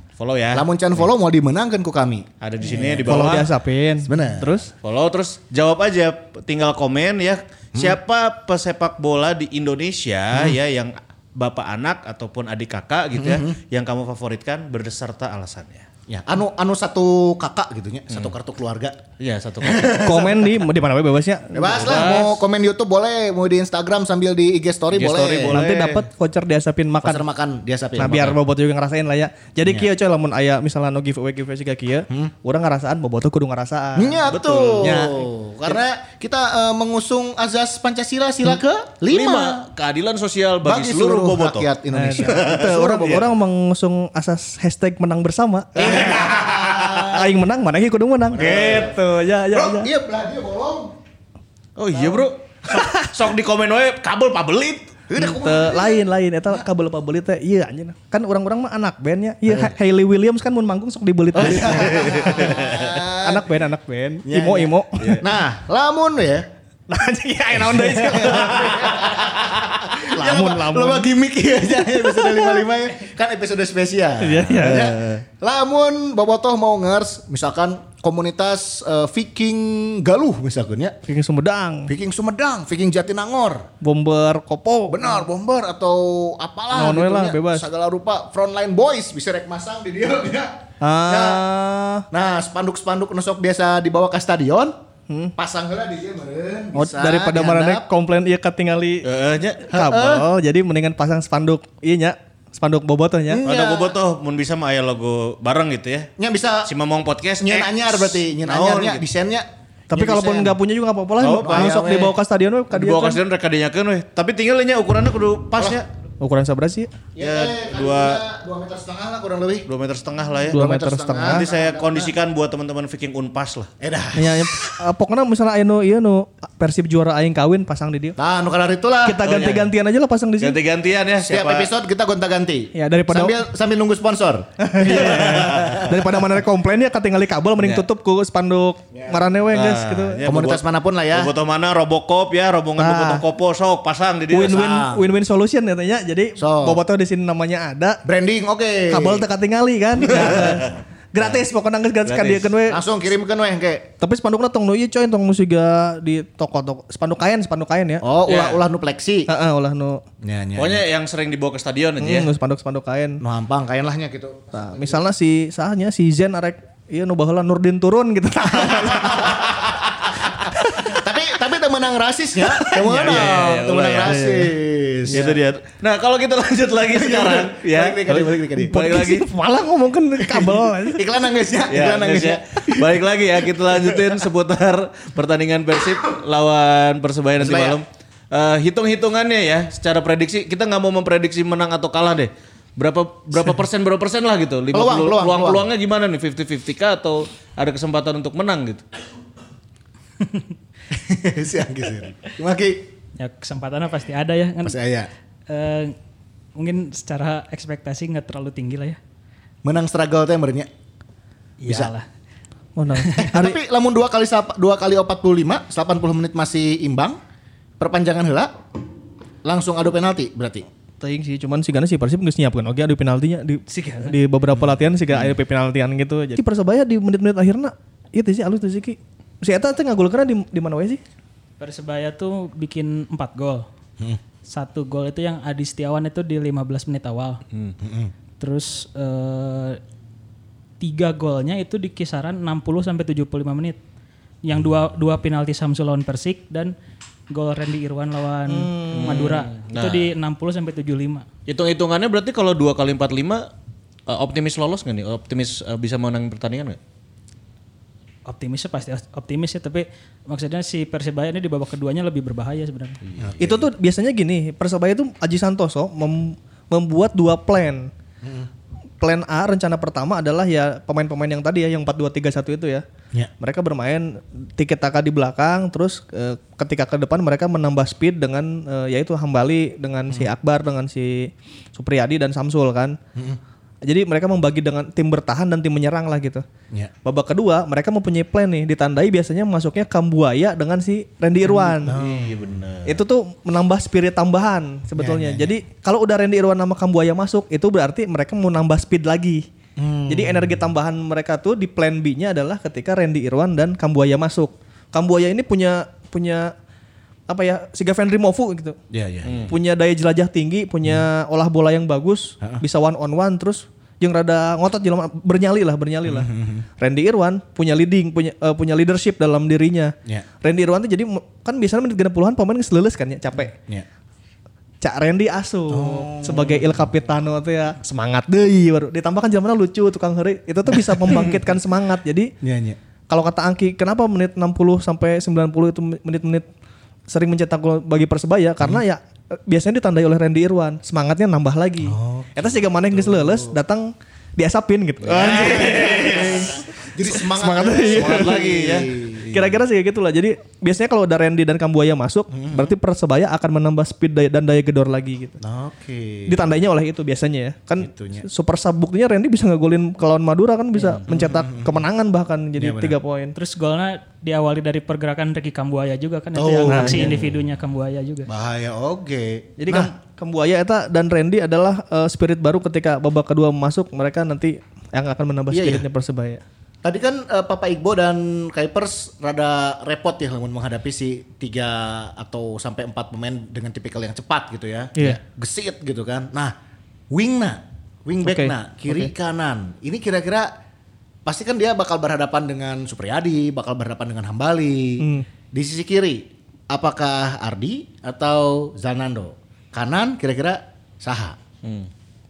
Follow ya. Lamun can follow mau dimenangkan ku kami. Ada di sini di Kalau bawah. diasapin. Bener. Terus Follow terus jawab aja, tinggal komen ya. Siapa pesepak bola di Indonesia ya yang bapak anak ataupun adik kakak gitu ya yang kamu favoritkan berserta alasannya. Ya, anu anu satu kakak gitu nya, Hmm. satu kartu keluarga. Iya, satu kali. komen di di mana we bebasnya. Bebas lah, mau komen di YouTube boleh, mau di Instagram sambil di IG story IG boleh. story boleh. Nanti dapat voucher diasapin makan. Pasar makan dia sapi. Nah biar bobot juga ngerasain lah ya. Jadi kieu coy lamun aya misalnya no giveaway giveaway siga kieu, urang ngarasaan bobot kudu ngarasaan. Nya betul. Karena kita eh, mengusung azas Pancasila sila ke lima. Lima, keadilan sosial bagi, seluruh, boboto. rakyat Nah, Indonesia. Betul, Orang, Bobotoh. orang gitu. mengusung asas hashtag menang bersama. Aing menang, mana kudu menang. Gitu, ya, ya, Bro, ya. iya belah dia bolong. Oh iya, Bro. Sok, sok di komen we kabel pabelit. Udah, aku Teu, Gitu. lain lain eta kabel pabelit teh iya anjing kan orang-orang mah anak bandnya iya Ha- Hayley Williams kan mun manggung sok dibelit belit anak band anak band Ya, imo ya. imo Nah, lamun ya. nah anjing ya naon deui sih. lamun lamun Lo bagi mic ya aja episode 55 ya. Kan episode spesial. Iya, iya. Ya. Lamun bobotoh mau ngers misalkan komunitas eh, Viking Galuh misalkan ya. Viking Sumedang Viking Sumedang, Viking Jatinangor. bomber kopo Benar, bomber atau apalah Hmm. Naon we lah, nya. bebas. Segala rupa frontline boys bisa rek masang di dia ya. Nah, ah Nah, spanduk-spanduk nusok biasa dibawa ke stadion. Pasang heula di dieu meureun. Hmm. oh, bisa daripada dihandap. marane komplain ieu katingali Heeh, Eh, nya. kabel jadi mendingan pasang spanduk iya nya spanduk bobotohnya Ada boboto, mun bisa mah aya logo bareng gitu ya. Nya bisa Si Mamong Podcast nyen X. anyar berarti, nyen Naon anyarnya gitu. desainnya. tapi nyen kalaupun desain. nggak punya juga nggak apa-apa lah Nggak oh, apa-apa, sok ya, dibawa we. ke stadion we ka Dibawa dieu ke kan. stadion rek kadenyakeun we. Tapi tinggal nya ukurannya kudu pas nya. ukuran seberapa sih Ya, Ya, eh, dua- kalinya dua meter setengah lah kurang lebih. 2 meter setengah lah ya. dua meter setengah Nanti saya kondisikan buat teman-teman Viking Unpas lah. Eh dah. Ya, ya. Eh, pokoknya misalnya ayo nu- ieu nu Persib juara aing kawin pasang di dia. Nah, nu kalar itulah. Kita Oh, ganti-gantian iya. aja lah pasang di sini. Ganti-gantian ya Setiap siapa. episode kita gonta-ganti. Ya, daripada- sambil sambil nunggu sponsor. Iya. Daripada mana ada komplain ya ketinggali kabel mending Ya. tutup ku spanduk Iya. marane we Nah, guys gitu. ya, Komunitas Boboto- manapun lah ya. Boboto mana Robocop ya, rombongan Nah. Boboto Kopo sok pasang di dia. Win-win pasang. win-win solution ya tanya. Jadi So. Iya. bobotoh di sini namanya ada, Branding oke. kabel teu katingali kan. Iya. Nah, gratis pokoknya geus gratis ka Gratis. dieu kan we. Langsung kirimkan weh ke. Tapi spanduknya tong nu ieu coy tong nu siga di toko-toko spanduk kain spanduk kain ya. Oh, Ya. ulah-ulah nu pleksi. Heeh, ulah nu Ya, ya. Pokoknya yang sering dibawa ke stadion aja ya. hmm, nu spanduk-spanduk kain. Nu hampang kain lahnya gitu. Nah, misalnya si sahnya si Zen arek iya nu baheula Nurdin turun gitu. tapi tapi temenang rasisnya. Temenang, Ya, ya, ya, ya, temenang ulah ya. rasis. Itu dia. Nah, kalau kita lanjut lagi sekarang ya. Balik deh, Kadi, balik deh, Kadi. Balik lagi. Malah ngomongin kabel. Iklan nangis ya, Ya, iklan nangis ya. ya. Balik lagi ya kita lanjutin seputar pertandingan Persib lawan Persebaya nanti Persebaya. malam. Eh, hitung-hitungannya ya, secara prediksi kita nggak mau memprediksi menang atau kalah deh. Berapa berapa persen berapa persen lah gitu. 50, Peluang, peluang, peluang, peluangnya gimana nih? 50-50 kah atau ada kesempatan untuk menang gitu? si Anggi sih. Cuma Ki, Ya kesempatannya pasti ada ya. Kan, pasti aya. eh, mungkin secara ekspektasi nggak terlalu tinggi lah ya. Menang struggle teh meureun nya. Bisa. Iyalah. Oh, nah. Hari Tapi lamun dua kali sap- dua kali 45, 80 menit masih imbang, perpanjangan heula langsung adu penalti berarti. teuing sih cuman sigana si Persib geus nyiapkeun oge adu penaltinya di Sigana. Iya. di beberapa latihan siga aya penaltian gitu. Jadi Persebaya di menit-menit akhirnya Iya teh sih alus teh sih ki. Si Eta teh ngagulkeunna di, di mana wae sih? Persebaya tuh bikin 4 gol. Satu gol itu yang Adi Setiawan itu di 15 menit awal. Terus eh, tiga golnya itu di kisaran 60 sampai 75 menit. Yang dua dua penalti Samsul lawan Persik dan gol Randy Irwan lawan Madura. Itu di 60 sampai 75. Hitung-hitungannya berarti kalau 2 kali 45 eh, optimis lolos nggak nih? Optimis eh, bisa menang pertandingan nggak? Optimisnya pasti optimis ya, tapi maksudnya si Persebaya ini di babak keduanya lebih berbahaya sebenarnya. Itu tuh biasanya gini, Persebaya tuh Aji Santoso mem- membuat dua plan. Hmm. Plan A rencana pertama adalah ya pemain-pemain yang tadi ya yang 4-2-3-1 itu ya. Ya. Mereka bermain tiket taka di belakang terus eh, ketika ke depan mereka menambah speed dengan eh, yaitu Hambali Hmm. dengan si Akbar dengan si Supriyadi dan Samsul kan. Hmm. Jadi mereka membagi dengan tim bertahan dan tim menyerang lah gitu. Ya. Babak kedua mereka mempunyai plan nih ditandai biasanya masuknya Kambuaya dengan si Randy Irwan. Oh. Iya benar. Itu tuh menambah spirit tambahan sebetulnya. Jadi kalau udah Randy Irwan sama Kambuaya masuk itu berarti mereka mau nambah speed lagi. Jadi energi tambahan mereka tuh di plan B-nya adalah ketika Randy Irwan dan Kambuaya masuk. Kambuaya ini punya punya apa ya Siga Fendry Mofu gitu. Ya, ya. Iya. Punya daya jelajah tinggi, punya olah bola yang bagus, bisa one on one terus yang rada ngotot jelema bernyali lah, bernyali lah. Randy Irwan punya leading, punya eh, punya leadership dalam dirinya. Ya. Randy Irwan tuh jadi m- kan biasanya menit 60-an pemain geus leuleus kan ya, capek. Ya. Cak Randy asup sebagai Il Capitano tuh ya semangat deui baru ditambahkan zaman lucu tukang heri itu tuh bisa membangkitkan semangat. Jadi Ya, ya. kalau kata Angki, kenapa menit 60 sampai 90 itu menit-menit sering mencetak gol bagi Persebaya? Karena ya eh, biasanya ditandai oleh Randy Irwan, semangatnya nambah lagi. Eta sih mana yang geus leuleus datang diasapin gitu. Jadi semangat, Semangat lagi. semangat lagi ya. Kira-kira sih kayak gitulah. Jadi biasanya kalau udah Randy dan Kambuaya masuk, berarti Persebaya akan menambah speed daya- dan daya gedor lagi gitu. Oke. Ditandainya oleh itu biasanya ya. Kan Itunya. super sub buktinya Randy bisa ngegolin ke lawan Madura kan bisa mencetak kemenangan bahkan jadi tiga poin. Terus golnya diawali dari pergerakan Ricky Kambuaya juga kan itu yang aksi individunya Kambuaya juga. Bahaya oke. kan Jadi Nah. Kam Kambuaya eta dan Randy adalah eh, spirit baru ketika babak kedua masuk mereka nanti yang akan menambah Iya, spiritnya Persebaya. Tadi kan eh, Papa Igbo dan Kuipers rada repot ya lamun menghadapi si tiga atau sampai empat pemain dengan tipikal yang cepat gitu ya. Iya. Gesit gitu kan. Nah, wingna, wingbackna, kiri kanan. Ini kira-kira pasti kan dia bakal berhadapan dengan Supriyadi, bakal berhadapan dengan Hambali. Di sisi kiri, apakah Ardi atau Zanando? Kanan kira-kira Saha.